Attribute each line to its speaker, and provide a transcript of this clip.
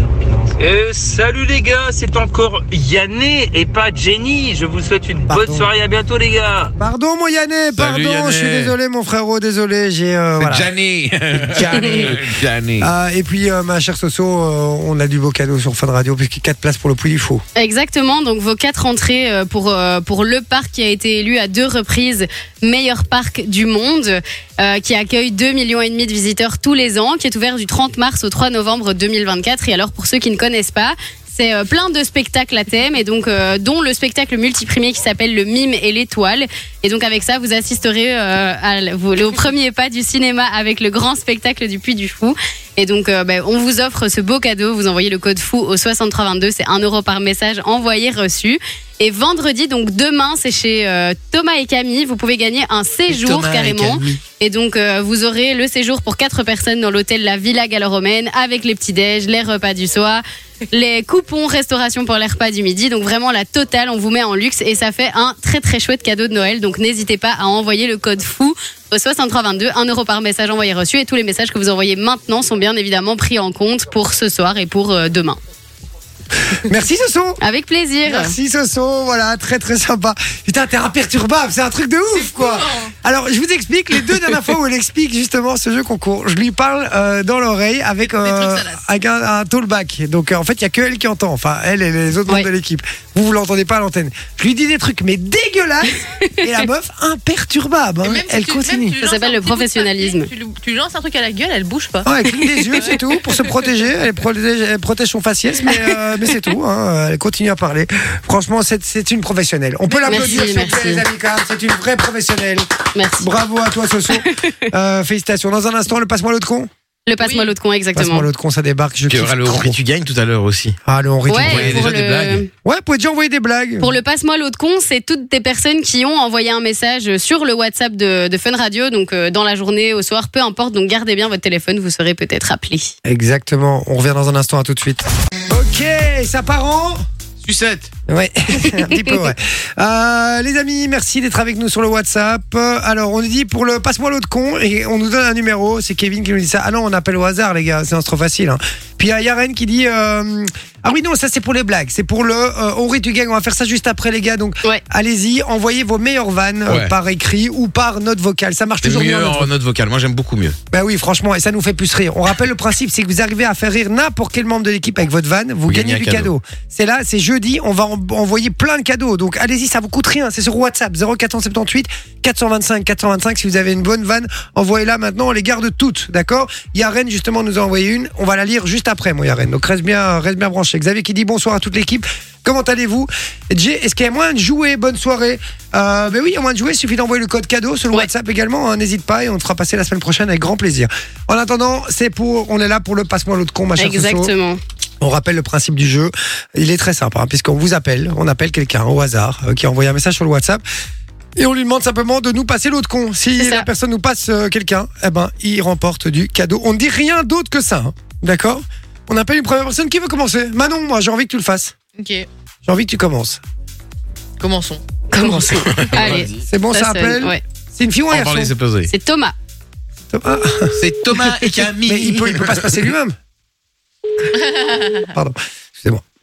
Speaker 1: Euh, salut les gars, c'est encore Yanné et pas Jenny. Je vous souhaite une
Speaker 2: Pardon.
Speaker 1: bonne soirée. À bientôt les gars.
Speaker 2: Pardon mon Yanné, pardon,
Speaker 3: Salut, Yanné.
Speaker 2: je suis désolé mon frérot, désolé, j'ai. euh, voilà.
Speaker 3: Gianni.
Speaker 2: Gianni.
Speaker 3: Gianni.
Speaker 2: Ah, et puis euh, ma chère Soso, euh, on a du beau cadeau sur Fan Radio, puisqu'il y a 4 places pour le Puy du Fou.
Speaker 4: Exactement, donc vos quatre entrées euh, pour, euh, pour le parc qui a été élu à deux reprises meilleur parc du monde, euh, qui accueille 2,5 millions et demi de visiteurs tous les ans, qui est ouvert du 30 mars au 3 novembre 2024. Et alors pour ceux qui ne connaissent pas, c'est euh, plein de spectacles à thème et donc euh, dont le spectacle multiprimé qui s'appelle Le Mime et l'Étoile. Et donc avec ça, vous assisterez euh, à l- vous- au premier pas du cinéma avec le grand spectacle du Puy du Fou. Et donc, euh, ben, on vous offre ce beau cadeau. Vous envoyez le code FOU au 6322. C'est 1 euro par message envoyé, reçu. Et vendredi, donc demain, c'est chez euh, Thomas et Camille. Vous pouvez gagner un séjour carrément. Et donc, euh, vous aurez le séjour pour quatre personnes dans l'hôtel La Villa Gallo-Romaine avec les petits-déj, les repas du soir, les coupons restauration pour les repas du midi. Donc, vraiment la totale, on vous met en luxe et ça fait un très très chouette cadeau de Noël. Donc, n'hésitez pas à envoyer le code FOU au 6322, 1 euro par message envoyé reçu. Et tous les messages que vous envoyez maintenant sont bien évidemment pris en compte pour ce soir et pour euh, demain.
Speaker 2: Merci Soso.
Speaker 4: Avec plaisir.
Speaker 2: Merci Soso, voilà, très très sympa. Putain, t'es imperturbable, c'est un truc de ouf quoi.
Speaker 5: hein.
Speaker 2: Alors, je vous explique les deux dernières fois où elle explique justement ce jeu concours. Je lui parle euh, dans l'oreille avec, euh,
Speaker 5: trucs salaces.
Speaker 2: avec un, un tollback. Donc euh, en fait, il y a que elle qui entend, enfin elle et les autres
Speaker 4: Ouais.
Speaker 2: membres de l'équipe. Vous vous l'entendez pas à l'antenne. Je lui dis des trucs mais dégueulasses et la meuf imperturbable,
Speaker 5: Et
Speaker 2: hein,
Speaker 5: même si
Speaker 2: elle
Speaker 5: tu-
Speaker 2: continue.
Speaker 5: même tu
Speaker 4: Ça
Speaker 5: lances
Speaker 4: s'appelle
Speaker 5: un
Speaker 4: le
Speaker 5: petit bout de papier,
Speaker 4: professionnalisme.
Speaker 5: Tu, lui- tu lances un truc à la gueule, elle bouge pas.
Speaker 2: Ouais, Ah, elle cligne les yeux, c'est tout, pour se protéger. Elle protège, elle protège son faciès, mais, euh, mais c'est tout. hein. Elle continue à parler. Franchement, c'est- c'est une professionnelle. On peut l'applaudir,
Speaker 4: Merci,
Speaker 2: s'il vous plaît,
Speaker 4: merci.
Speaker 2: les amis, quand même. C'est une vraie professionnelle.
Speaker 4: Merci.
Speaker 2: Bravo à toi, Soso. Euh, félicitations. Dans un instant, le passe-moi l'autre con.
Speaker 4: Le passe-moi
Speaker 5: Oui.
Speaker 4: l'autre con, exactement.
Speaker 2: Passe-moi l'autre con, ça débarque. Je
Speaker 3: Tu
Speaker 2: kiffe
Speaker 3: auras le
Speaker 2: trop.
Speaker 3: prix, tu gagnes tout à l'heure aussi.
Speaker 2: Ah, le Henri Tourcoing.
Speaker 4: Ouais,
Speaker 3: envoyé
Speaker 4: pour
Speaker 3: déjà des
Speaker 4: le,
Speaker 3: blagues.
Speaker 2: Ouais, vous pouvez déjà envoyer des blagues.
Speaker 4: pour le passe-moi l'autre con, c'est toutes des personnes qui ont envoyé un message sur le WhatsApp de, de Fun Radio, donc euh, dans la journée, au soir, peu importe. Donc gardez bien votre téléphone, vous serez peut-être appelé.
Speaker 2: Exactement. On revient dans un instant, à tout de suite. Ok, ça part en.
Speaker 3: Sucette.
Speaker 2: Ouais, un petit peu, ouais. Euh, les amis, merci d'être avec nous sur le WhatsApp. Euh, Alors, on nous dit pour le passe-moi l'autre con et on nous donne un numéro. C'est Kevin qui nous dit ça. Ah non, on appelle au hasard, les gars, c'est trop facile. hein. Puis il y a Yaren qui dit euh, Ah oui, non, ça c'est pour les blagues. C'est pour le euh, Henri, tu gagnes. On va faire ça juste après, les gars. Donc,
Speaker 4: Ouais.
Speaker 2: allez-y, envoyez vos meilleures vannes euh,
Speaker 3: Ouais.
Speaker 2: par écrit ou par note vocale. Ça marche
Speaker 3: C'est
Speaker 2: toujours
Speaker 3: mieux
Speaker 2: bien.
Speaker 3: en note vocale. Moi, j'aime beaucoup mieux.
Speaker 2: Ben oui, franchement, et ça nous fait plus rire. On rappelle le principe, c'est que vous arrivez à faire rire n'importe quel membre de l'équipe avec votre van, vous, gagnez, du cadeau. C'est là, c'est jeudi, on va en- envoyer plein de cadeaux. Donc allez-y, ça vous coûte rien. C'est sur WhatsApp 0478 425 425. Si vous avez une bonne vanne, envoyez-la maintenant. On les garde toutes, d'accord Yaren justement nous a envoyé une. On va la lire juste après, mon Yaren. Donc reste bien, reste bien branché. Xavier qui dit bonsoir à toute l'équipe. Comment allez-vous Jay, est-ce qu'il y a moyen de jouer Bonne soirée. Euh, ben oui, il y a moyen de jouer. Il suffit d'envoyer le code cadeau sur le WhatsApp également. hein, N'hésite pas et on te fera passer la semaine prochaine avec grand plaisir. En attendant, c'est pour, on est là pour le passe-moi l'autre con, ma chère Soso.
Speaker 4: Exactement.
Speaker 2: On rappelle le principe du jeu. Il est très simple, hein, puisqu'on vous appelle, on appelle quelqu'un au hasard euh, qui a envoyé un message sur le WhatsApp. Et on lui demande simplement de nous passer l'autre con. Si
Speaker 4: C'est ça.
Speaker 2: la personne nous passe euh, quelqu'un, eh ben, il remporte du cadeau. On ne dit rien d'autre que ça. hein, D'accord On appelle une première personne qui veut commencer. Manon, moi, j'ai envie que tu le fasses.
Speaker 5: Ok,
Speaker 2: J'ai envie que tu commences.
Speaker 5: commençons.
Speaker 4: Commençons. Allez.
Speaker 2: C'est bon, ça
Speaker 4: Ça sonne,
Speaker 2: appelle
Speaker 4: Bah, ouais.
Speaker 2: C'est une fille ou un
Speaker 3: On parle
Speaker 2: garçon
Speaker 3: des opposés.
Speaker 4: C'est Thomas.
Speaker 2: Ah,
Speaker 3: C'est Thomas et Camille.
Speaker 2: Mais il peut, il peut pas se passer lui-même. Pardon. Excusez-moi.